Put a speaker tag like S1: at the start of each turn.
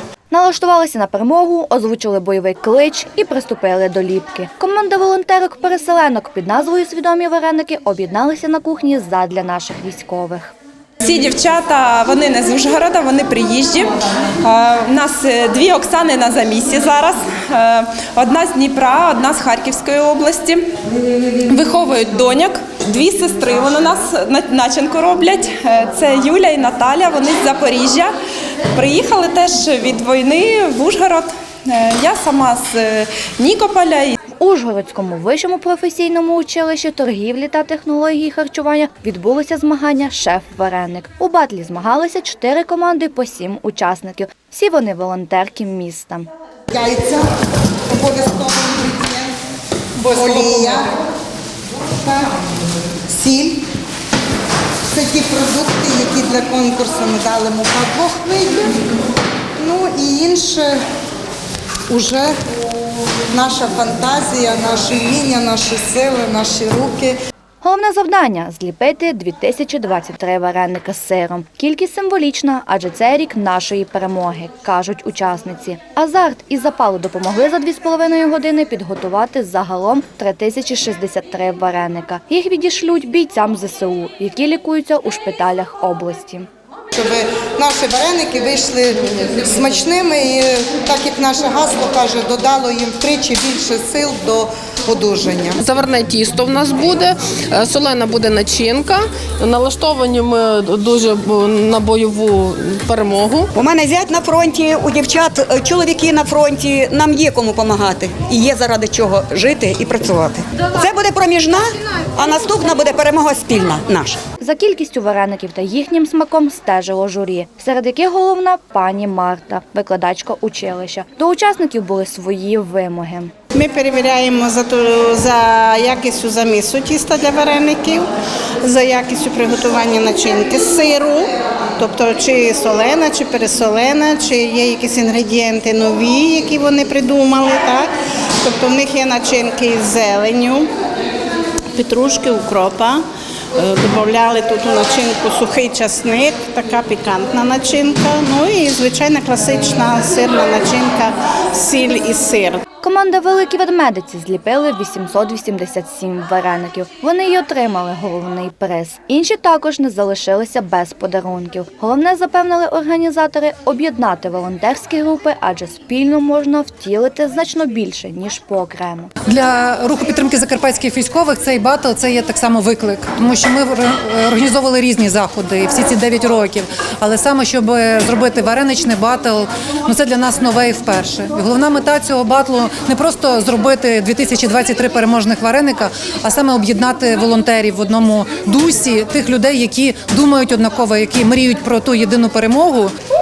S1: Налаштувалися на перемогу, озвучили бойовий клич і приступили до ліпки. Команда волонтерок-переселенок під назвою Свідомі вареники об'єдналися на кухні задля наших військових.
S2: Ці дівчата вони не з Ужгорода, вони приїжджі. Е, У нас е, дві Оксани на замісі зараз. Е, Одна з Дніпра, одна з Харківської області. Виховують доньок. Дві сестри вони у нас начинку роблять. Е, Це Юля і Наталя. Вони з Запоріжжя. Приїхали теж від війни в Ужгород. Е, Я сама з е, Нікополя.
S1: Ужгородському вищому професійному училищі торгівлі та технології харчування відбулися змагання Шеф-вареник. У батлі змагалися чотири команди по сім учасників. Всі вони волонтерки міста.
S3: Яйця, обов'язково олія, так, сіль. Це ті продукти, які для конкурсу ми дали мука двох видів. Ну і інше вже наша фантазія, наші вміння, наші сили, наші руки.
S1: Головне завдання зліпити 2023 вареника з сиром. Кількість символічна, адже це рік нашої перемоги, кажуть учасниці. Азарт і запал допомогли за 2,5 години підготувати загалом 3063 вареника. Їх відішлють бійцям ЗСУ, які лікуються у шпиталях області.
S3: Щоб наші вареники вийшли смачними і, так як наше гасло каже, додало їм втричі більше сил до одужання.
S4: Заварне тісто в нас буде, е, солена буде начинка. Налаштовані ми дуже на бойову перемогу.
S5: У мене зять на фронті, у дівчат е, чоловіки на фронті. Нам є кому допомагати. І є заради чого жити і працювати. Це буде проміжна, а наступна буде перемога спільна наша.
S1: За кількістю вареників та їхнім смаком стежило журі, серед яких головна пані Марта, викладачка училища. До учасників були свої вимоги.
S6: Ми перевіряємо за, за якістю замісу тіста для вареників, за якістю приготування начинки сиру, тобто чи солена, чи пересолена, чи є якісь інгредієнти нові, які вони придумали. Так? Тобто в них є начинки із зеленю, петрушки, укропа. Е, Добавляли тут у начинку сухий часник, така пікантна начинка. Ну і звичайна класична сирна начинка, сіль і сир.
S1: Команда Великі ведмедиці зліпили 887 вареників. Вони й отримали головний приз. Інші також не залишилися без подарунків. Головне запевнили організатори об'єднати волонтерські групи, адже спільно можна втілити значно більше ніж поокремо.
S7: Для руху підтримки закарпатських військових цей батл це є так само виклик, тому що ми ор- організовували різні заходи всі ці 9 років. Але саме щоб зробити вареничний батл, ну це для нас нове і вперше. Головна мета цього батлу не просто зробити 2023 переможних вареника, а саме об'єднати волонтерів в одному дусі тих людей, які думають однаково, які мріють про ту єдину перемогу.